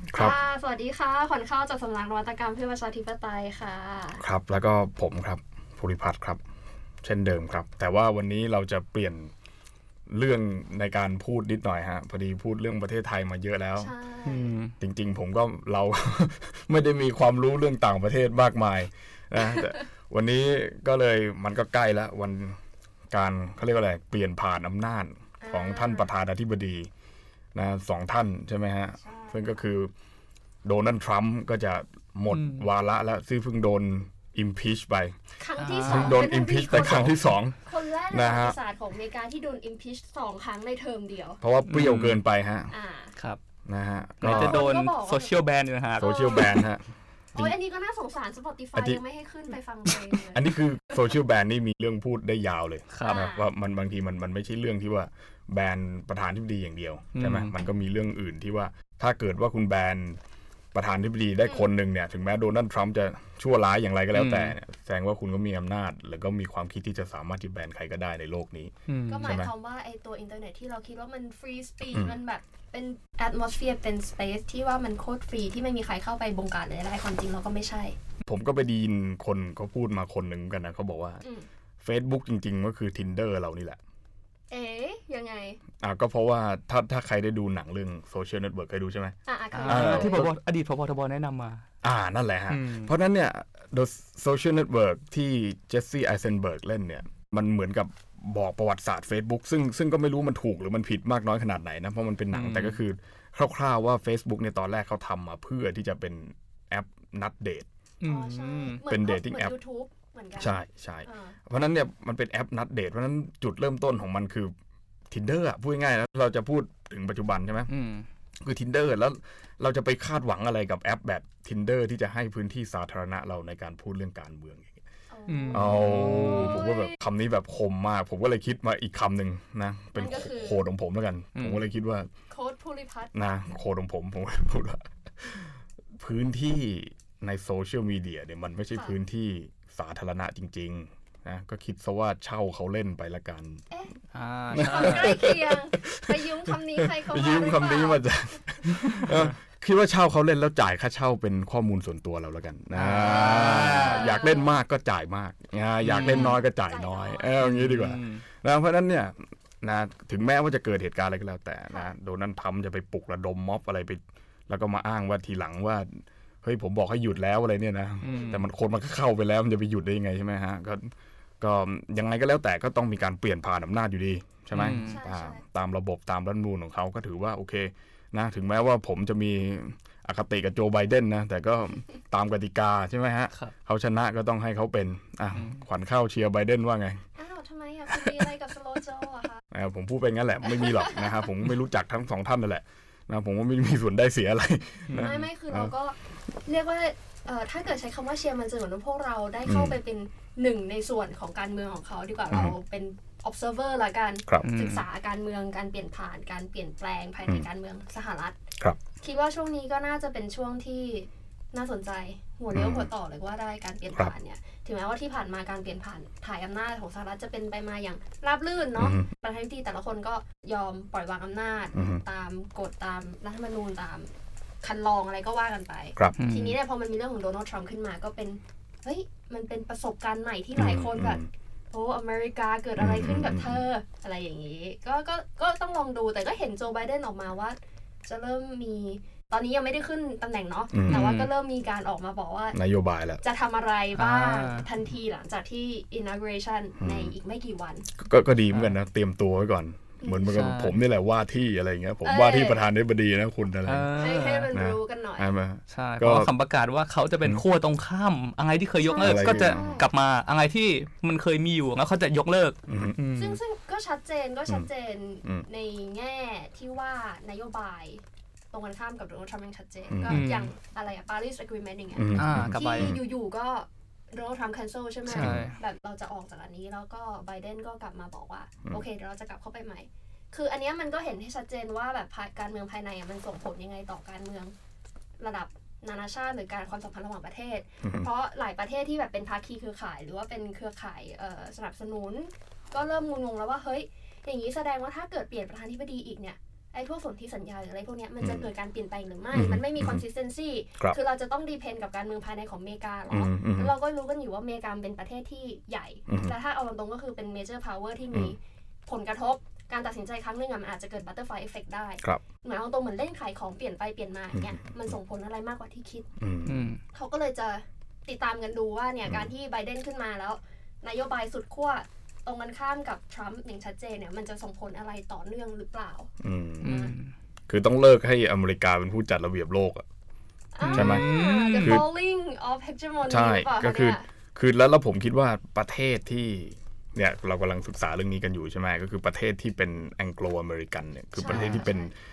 ครับ ค่ะสวัสดีค่ะ ขวัญข้าวจากสำนักนวัตกรรมเพื่อประชาธิปไตยค่ะ ครับแล้วก็ผมครับภูริพัฒน์ครับ เช่นเดิมครับ แต่ว่าวันนี้เราจะเปลี่ยนเรื่องในการพูดนิดหน่อยฮะพอดีพูดเรื่องประเทศไทยมาเยอะแล้ว ใช่ จริงๆ ผมก็ เรา ไม่ได้มีความรู้เรื่องต่างประเทศมากมายนะแต่ วันนี้ก็เลยมันก็ใกล้แล้ววันการเขาเรียกว่าอะไรเปลี่ยนผ่านอำนาจของท่านประธานาธิบดีนะสองท่านใช่ไหมฮะ ใช่ ซึ่งก็คือโดนัลด์ทรัมป์ก็จะหมด อืม วาระแล้วซึ่งเพิ่งโดน impeach ไป ครั้งที่ อ่า สอง เพิ่งโดน เป็ impeach ผู้ แต่ครั้งที่สอง คนแรกใน นะ ประ ฮะ วัติศาสตร์ของอเมริกาที่โดน impeach สองครั้งในเทอมเดียว เพราะว่าเปรี้ยว อืม เกินไปฮะ อ่า ครับ นะฮะ ไหนจะโดน ก็บอกว่า โซเชียลแบนนะฮะ โซเชียลแบนฮะ โอ้ยอันนี้ก็น่าสงสาร Spotify อันที่ ยังไม่ให้ขึ้นไปฟังเพลงเลย อันนี้คือโซเชียลแบนนี่มีเรื่องพูดได้ยาวเลย ครับ นะว่ามันบางทีมันมันไม่ใช่เรื่องที่ว่าแบนประธานที่ดีอย่างเดียวใช่ไหม อืม มันก็มีเรื่องอื่นที่ว่าถ้าเกิดว่าคุณแบนประธานที่ดีได้คนหนึ่งเนี่ยถึงแม้โดนัลด์ทรัมป์จะชั่วร้ายอย่างไรก็แล้วแต่เนี่ยแสดงว่าคุณก็มีอำนาจ แล้วก็มีความคิดที่จะสามารถที่แบนใครก็ได้ในโลกนี้ อืม ก็หมาย ใช่ไหม ความว่าไอตัวอินเทอร์เน็ตที่เราคิดว่ามัน free speech อืม มันแบบเป็น atmosphere เป็น space ที่ว่ามันโคตรฟรีที่ไม่มีใครเข้าไปบงการเลยอะไรความจริงเราก็ไม่ใช่ ผมก็ไปไดีนคนเขาพูดมาคนหนึ่งเหมือนกันนะเขาบอกว่า อืม Facebook จริง ๆ ก็คือ Tinder เรานี่แหละ เอ๊ยยังไง อ่ะก็เพราะว่าถ้าถ้าใครได้ดูหนังเรื่อง Social Network เคยดูใช่ไหม อ่ะอ่ะเคย อ่า เออ ที่พบอดีตพบทบแนะนำมา อ่า นั่นแหละฮะ อืม เพราะฉะนั้นเนี่ย The Social Network ที่เจสซี่ไอเซนเบิร์กเล่นเนี่ย มันเหมือนกับบอกประวัติศาสตร์ Facebook ซึ่งซึ่งก็ไม่รู้มันถูกหรือมันผิดมากน้อยขนาดไหนนะ เพราะมันเป็นหนังแต่ก็คือ คร่าวๆว่า Facebook เนี่ยตอนแรกเขาทำมาเพื่อที่จะเป็นแอปนัดเดท อื อ๋ ม อใช่หมือ เป็น dating หมื app YouTube เหมือนกัน ใช่ใช่ อ่า เพราะฉะนั้นเนี่ยมันเป็นแอปนัดเดทเพราะฉะนั้นจุดเริ่มต้นของมันคือ Tinder อะพูดง่ายๆนะเราจะพูดถึงปัจจุบันใช่ไหม อืม คือ tinder แล้วเราจะไปคาดหวังอะไรกับแอปแบบ tinder ที่จะให้พื้นที่สาธารณะเราในการพูดเรื่องการเมืองอย่างเงี้ย อืม เอาผมว่าแบบคำนี้แบบคมมาก ผมก็เลยคิดมาอีกคำหนึ่งนะ เป็น นั่นก็คือ โคดของผมแล้วกัน อืม ผมก็เลยคิดว่า โค้ดภูริพัฒน์ นะโคดของผมผมก็พูดว่า พื้นที่ในโซเชียลมีเดียเนี่ยมันไม่ใช่พื้นที่สาธารณะจริง ๆ นะ ก็คิดซะว่าเช่าเขาเล่นไปละกัน อ่า ความใกล้เคียง ไปยืมคำนี้ใครเขา ไปยืมคำนี้มาจาก เออคิดว่าเช่าเขาเล่นแล้วจ่ายค่าเช่าเป็นข้อมูลส่วนตัวเราแล้วกันนะอยากเล่นมากก็จ่ายมากอ่าอยากเล่นน้อยก็จ่ายน้อย เอออย่างนี้ดีกว่า อืม นะเพราะฉะนั้นเนี่ยนะถึงแม้ว่าจะเกิดเหตุการณ์อะไรก็แล้วแต่นะโดนัลด์ทรัมป์จะไปปลุกระดมม็อบอะไรไป แล้วก็มาอ้างว่าทีหลังว่าเฮ้ยผมบอกให้หยุดแล้วอะไรเนี่ยนะ อืม แต่มันคนมันก็เข้าไปแล้วมันจะไปหยุดได้ยังไงใช่ไหมฮะก็ก็ยังไงก็แล้วแต่ก็ต้องมีการเปลี่ยนผ่านอำนาจอยู่ดีใช่ไหม ใช่ อ่า ใช่ ตามระบบตามรัฐธรรมนูญของเขาก็ถือว่าโอเคนะถึงแม้ว่าผมจะมีอคติกับโจไบเดนนะ แต่ก็ ตามกติกาใช่ไหมฮะ ครับ เขาชนะก็ต้องให้เขาเป็นอ่ะ อืม ขวัญเข้าเชียร์ไบเดนว่าไง อ้าวทำไมอ่ะคุณมีอะไรกับสโลโจอะคะ เออผมพูดไปงั้นแหละ ไม่มีหรอกนะครับผมไม่รู้จักทั้งสองท่านนั่นแหละนะผมว่าไม่มีส่วนได้เสียอะไร นะ ไม่ไม่คือเราก็เรียกว่าเอ่อถ้าเกิดใช้คำว่าเชียร์มันจะเหมือนว่าพวกเราได้เข้าไปเป็นหนึ่งในส่วนของการเมืองของเขาดีกว่า อืม เราเป็น observer ละกัน ครับ อืม ศึกษาการเมืองการเปลี่ยนผ่านการเปลี่ยนแปลงภายในการเมืองสหรัฐ ครับ คิดว่าช่วงนี้ก็น่าจะเป็นช่วงที่น่าสนใจหัวเลี้ยวหัวต่อเลยก็ว่าได้การเปลี่ยนผ่านเนี่ยถึงแม้ว่าที่ผ่านมาการเปลี่ยนผ่านถ่ายอำนาจของสหรัฐจะเป็นไปมาอย่างราบรื่น อื เนาะ ม ประธานาธิบดีแต่ละคนก็ยอมปล่อยวางอำนาจ อือฮึ ตามกฎตามรัฐธรรมนูญตามคันลองอะไรก็ว่ากันไป ครับ ทีนี้เนี่ยพอมันมีเรื่องของโดนัลด์ทรัมป์ขึ้นมาก็เป็น เฮ้ย มันเป็นประสบการณ์ใหม่ที่หลายคนแบบ อืม โอ้อเมริกาเกิดอะไรขึ้นกับ อืม เธออะไรอย่างนี้ ก็ก็ก็ต้องลองดูแต่ก็เห็นโจไบเดนออกมาว่า จะเริ่มมีตอนนี้ยังไม่ได้ขึ้นตำแหน่งเนาะ อืม แต่ว่าก็เริ่มมีการออกมาบอกว่า นโยบายแล้ว จะทำอะไรบ้าง อ่า ทันทีหลังจากที่ inauguration ในอีกไม่กี่วัน ก็ก็ก็ดีเหมือนกันนะเตรียมตัวไว้ก่อนเหมือนเหมือนกับ ใช่ ผมนี่แหละว่าที่อะไรอย่างเงี้ยผม เอ้ย ว่าที่ประธานได้บดีนะคุณอะไร เออ ให้ให้มันรู้กันหน่อย ใช่ไหม ใช่เพ ก็ ราะว่าคำประกาศว่าเขาจะเป็นขั้วตรงข้าม อะไรที่เคยยกเลิก ใช่ ก็จะกลับมาอะไรที่มันเคยมีอยู่แล้วเขาจะยกเลิก อืม อืม ซึ่งซึ่งก็ชัดเจนก็ชัดเจน อืม ในแง่ที่ว่านโยบายตรงกันข้ามกับโดนัลด์ทรัมป์ยังชัดเจน อืม ก็ อืม อย่างอะไรอะปารีสอะกริเมนต์อย่างเงี้ย อืม อ่ากลับไป ที่อยู่ๆก็โดนัลด์ทรัมป์ cancel ใช่ไหม ใช่ แบบเราจะออกจากอันนี้แล้วก็ไบเดนก็กลับมาบอกว่า อืม โอเคเดี๋ยวเราจะกลับเข้าไปใหม่ คืออันเนี้ยมันก็เห็นให้ชัดเจนว่าแบบภายการเมืองภายในอะมันส่งผลยังไงต่อการเมืองระดับ นานาชาติหรือการความสัมพันธ์ระหว่างประเทศ เพราะหลายประเทศที่แบบเป็นภาคีเครือข่าย หรือว่าเป็นเครือข่ายเอ่อสนับสนุน ก็เริ่มงงๆแล้วว่าเฮ้ย อย่างนี้แสดงว่าถ้าเกิดเปลี่ยนประธานาธิบดีอีกเนี่ยไอ้พวกสนธิสัญญาหรืออะไรพวกเนี้ยมันจะ อืม เกิดการเปลี่ยนแปลงหรือไม่ อืม มันไม่มี อืม consistency ครับ คือเราจะต้องดีเพนกับการเมืองภายในของอเมริกาเหรอ อืมอืม แล้วเราก็รู้กันอยู่ว่าอเมริกาเป็นประเทศที่ใหญ่ อืม และถ้าเอาตรงๆก็คือเป็น major power ที่ อื มี ม ผลกระทบ การตัดสินใจครั้งหนึ่งอะมันอาจจะเกิด butterfly effect ได้ ครับ เหมือนเอาตรงเหมือนเล่นขายของเปลี่ยนไปเปลี่ยนมาอย่างเงี้ยมันส่งผลอะไรมากกว่าที่คิด อืม อืม เขาก็เลยจะติดตามกันดูว่าเนี่ย อืม การที่ไบเดนขึ้นมาแล้ว นโยบายสุดขั้วตรงกันข้ามกับทรัมป์อย่างชัดเจนเนี่ยมันจะส่งผลอะไรต่อเนื่องหรือเปล่า อืม อืม คือต้องเลิกให้อเมริกาเป็นผู้จัดระเบียบโลกอะ ใช่ไหม อ่า The คือ falling of hegemony ใช่ หรือเปล่า ก็ คะ คือ เนี่ย คือแล้วแล้วผมคิดว่าประเทศที่เนี่ยเรากำลังศึกษาเรื่องนี้กันอยู่ใช่ไหมก็คือประเทศที่เป็นแองโกลอเมริกันเนี่ยคือประเทศที่เป็น